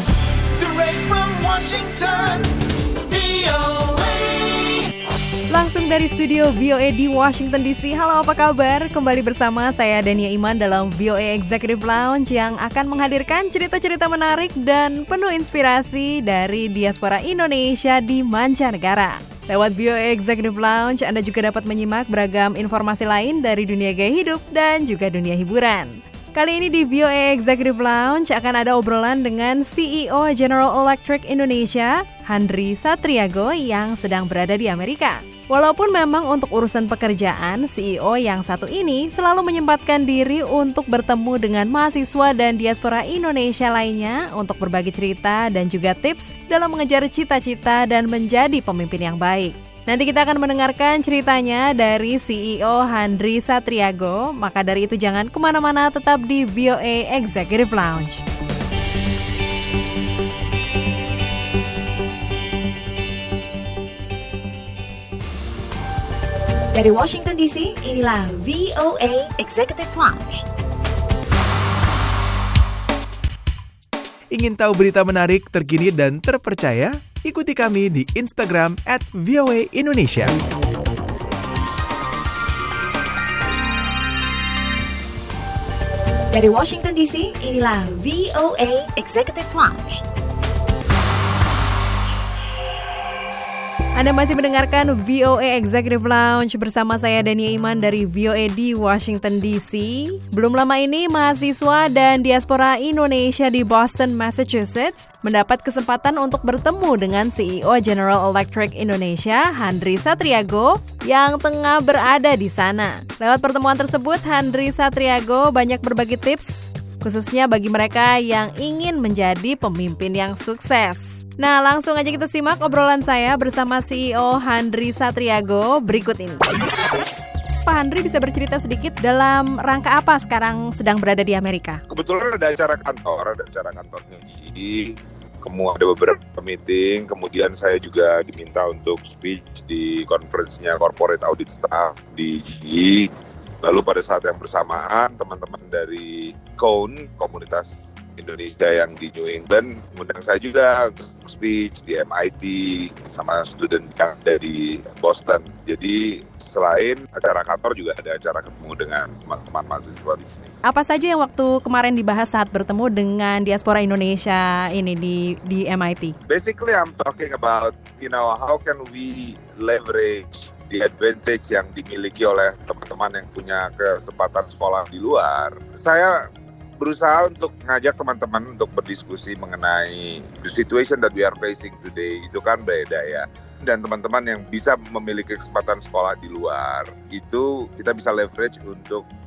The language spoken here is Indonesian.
Direct from Washington, VOA. Langsung dari studio VOA di Washington DC. Halo, apa kabar? Kembali bersama saya Dania Iman dalam VOA Executive Lounge yang akan menghadirkan cerita-cerita menarik dan penuh inspirasi dari diaspora Indonesia di mancanegara. Lewat VOA Executive Lounge, Anda juga dapat menyimak beragam informasi lain dari dunia gaya hidup dan juga dunia hiburan. Kali ini di VOA Executive Lounge akan ada obrolan dengan CEO General Electric Indonesia, Handri Satriago yang sedang berada di Amerika. Walaupun memang untuk urusan pekerjaan, CEO yang satu ini selalu menyempatkan diri untuk bertemu dengan mahasiswa dan diaspora Indonesia lainnya untuk berbagi cerita dan juga tips dalam mengejar cita-cita dan menjadi pemimpin yang baik. Nanti kita akan mendengarkan ceritanya dari CEO Handri Satriago. Maka dari itu jangan ke mana-mana tetap di VOA Executive Lounge. Dari Washington DC, inilah VOA Executive Lounge. Ingin tahu berita menarik, terkini, dan terpercaya? Ikuti kami di Instagram at VOA Indonesia. Dari Washington DC, inilah VOA Executive Lounge. Anda masih mendengarkan VOA Executive Lounge bersama saya Dania Iman dari VOA di Washington DC. Belum lama ini mahasiswa dan diaspora Indonesia di Boston, Massachusetts mendapat kesempatan untuk bertemu dengan CEO General Electric Indonesia, Handri Satriago, yang tengah berada di sana. Lewat pertemuan tersebut, Handri Satriago banyak berbagi tips khususnya bagi mereka yang ingin menjadi pemimpin yang sukses. Nah, langsung aja kita simak obrolan saya bersama CEO Handri Satriago berikut ini. Pak Handri bisa bercerita sedikit dalam rangka apa sekarang sedang berada di Amerika? Kebetulan ada acara kantor, ada acara kantornya di kemudian ada beberapa meeting, kemudian saya juga diminta untuk speech di conference-nya Corporate Audit Staff di GE. Lalu pada saat yang bersamaan, teman-teman dari CONE, komunitas Indonesia yang di New England mengundang saya juga untuk speech di MIT sama student yang ada di Boston. Jadi selain acara kantor juga ada acara ketemu dengan teman-teman mahasiswa di sini. Apa saja yang waktu kemarin dibahas saat bertemu dengan diaspora Indonesia ini di di MIT? Basically I'm talking about you know how can we leverage the advantage yang dimiliki oleh teman-teman yang punya kesempatan sekolah di luar. Saya berusaha untuk mengajak teman-teman untuk berdiskusi mengenai the situation that we are facing today. Itu kan beda ya. Dan teman-teman yang bisa memiliki kesempatan sekolah di luar itu kita bisa leverage untuk